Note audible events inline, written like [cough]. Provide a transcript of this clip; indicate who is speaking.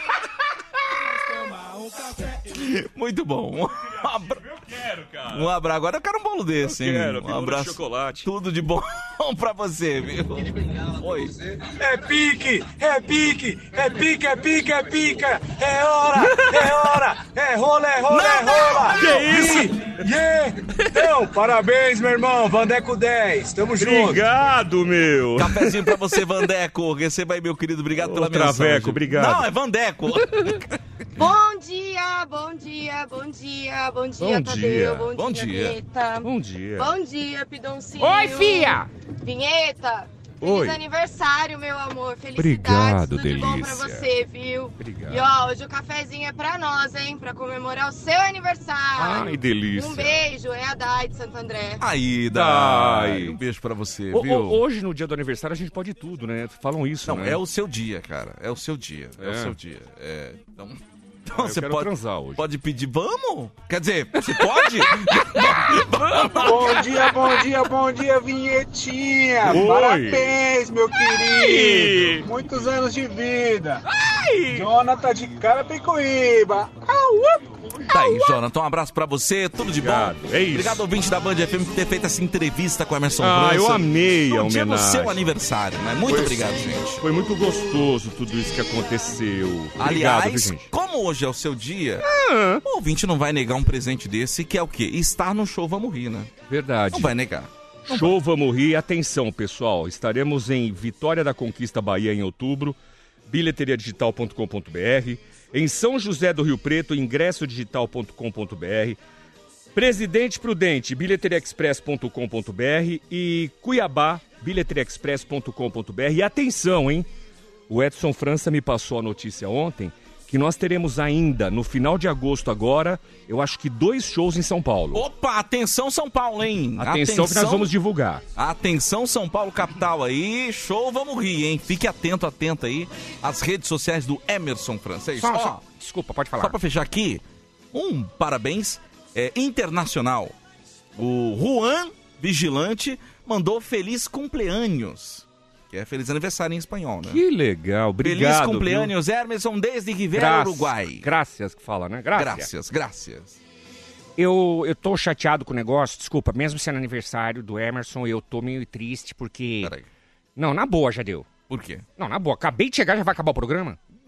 Speaker 1: Muito bom. Um abra... Eu quero, cara. Um abraço. Agora eu quero um bolo desse, hein?
Speaker 2: quero,
Speaker 1: um
Speaker 2: pilola de
Speaker 1: abraço.
Speaker 2: chocolate.
Speaker 1: Tudo de bom [laughs] pra você, viu? Oi.
Speaker 3: É pique, é pique, é pique, é pique, é pica. É hora, é hora, é rola, é rola, é rola.
Speaker 2: Que isso?
Speaker 3: E- Yeah. Então, parabéns, meu irmão. Vandeco 10. Tamo junto.
Speaker 2: Obrigado, meu.
Speaker 1: Cafezinho pra você, Vandeco. Receba aí, meu querido. Obrigado pela
Speaker 2: Traveco,
Speaker 1: mensagem.
Speaker 2: obrigado.
Speaker 1: Não, é Vandeco.
Speaker 4: Bom dia, bom dia, bom dia, Ah, bom dia,
Speaker 1: Bom dia,
Speaker 4: Tadeu, bom,
Speaker 1: bom
Speaker 4: dia,
Speaker 1: dia.
Speaker 4: Vinheta.
Speaker 2: Bom dia.
Speaker 4: Bom dia, Pidoncinho.
Speaker 2: Oi, fia!
Speaker 4: Vinheta,
Speaker 2: Oi.
Speaker 4: feliz aniversário, meu amor, felicidades,
Speaker 2: Obrigado,
Speaker 4: tudo de bom pra
Speaker 2: delícia.
Speaker 4: você, viu?
Speaker 2: Obrigado.
Speaker 4: E ó, hoje o cafezinho é pra nós, hein, pra comemorar o seu aniversário.
Speaker 1: Ai, delícia.
Speaker 4: Um beijo, é a Dai de Santo André.
Speaker 1: Aí, Dai.
Speaker 2: Dai.
Speaker 1: Um beijo pra você,
Speaker 2: O- o-
Speaker 1: viu?
Speaker 2: hoje, no dia do aniversário, a gente pode tudo, né? Falam isso,
Speaker 1: Não,
Speaker 2: né?
Speaker 1: é o seu dia, cara. É o seu dia. É, o
Speaker 2: É. Ah,
Speaker 1: seu dia. É, Então, então
Speaker 2: eu
Speaker 1: você
Speaker 2: quero
Speaker 1: pode,
Speaker 2: transar hoje.
Speaker 1: pode pedir, vamos? Quer dizer, você
Speaker 2: [laughs]
Speaker 1: pode?
Speaker 3: Bom dia, bom dia, bom dia, vinhetinha.
Speaker 1: Oi.
Speaker 3: Parabéns, meu
Speaker 1: Ai.
Speaker 3: querido. Muitos anos de vida. Jonathan de Carapicuíba. Au, up.
Speaker 1: tá aí, Jonathan. Um abraço pra você, tudo de bom.
Speaker 2: é isso.
Speaker 1: Obrigado, ouvinte da Band FM, por ter feito essa entrevista com o Emerson
Speaker 2: Ah,
Speaker 1: França.
Speaker 2: eu amei a
Speaker 1: No Um dia do
Speaker 2: homenagem.
Speaker 1: seu aniversário, né? Muito
Speaker 2: Foi-
Speaker 1: obrigado, gente.
Speaker 2: Foi muito gostoso tudo isso que aconteceu. Obrigado,
Speaker 1: Aliás,
Speaker 2: viu, gente? Ah.
Speaker 1: como hoje é o seu dia, o ouvinte não vai negar um presente desse, que é o quê? Estar no show Vamos Rir, né?
Speaker 2: Verdade.
Speaker 1: Não vai negar.
Speaker 2: Show Vamos Rir. Atenção, pessoal. Estaremos em Vitória da Conquista Bahia em outubro, bilheteriadigital.com.br, em São José do Rio Preto, ingressodigital.com.br, Presidente Prudente, bilheteriaexpress.com.br e Cuiabá, bilheteriaexpress.com.br. E atenção, hein? O Edson França me passou a notícia ontem que nós teremos ainda, no final de agosto agora, eu acho que dois shows em São Paulo.
Speaker 1: Opa, atenção São Paulo, hein?
Speaker 2: Atenção, que nós vamos divulgar.
Speaker 1: Atenção São Paulo capital aí, show, vamos rir, hein? Fique atento, atento aí às redes sociais do Emerson Francês.
Speaker 5: Só-
Speaker 1: Ó,
Speaker 5: só- desculpa, pode falar.
Speaker 1: Só pra fechar aqui, um parabéns é, internacional. O Juan Vigilante mandou feliz cumpleaños. Que é feliz aniversário em espanhol, né?
Speaker 2: Que legal, obrigado.
Speaker 1: feliz
Speaker 2: viu?
Speaker 1: cumpleaños, Emerson, desde Rivera,
Speaker 2: Graças-
Speaker 1: Uruguai.
Speaker 2: Graças que fala, né? Graças.
Speaker 1: Graças, graças.
Speaker 5: eu, eu tô chateado com o negócio, desculpa, mesmo sendo aniversário do Emerson, eu tô meio triste porque. Peraí. Não, na boa já deu.
Speaker 3: Por quê?
Speaker 5: Não, na boa, acabei de chegar, já vai acabar o programa?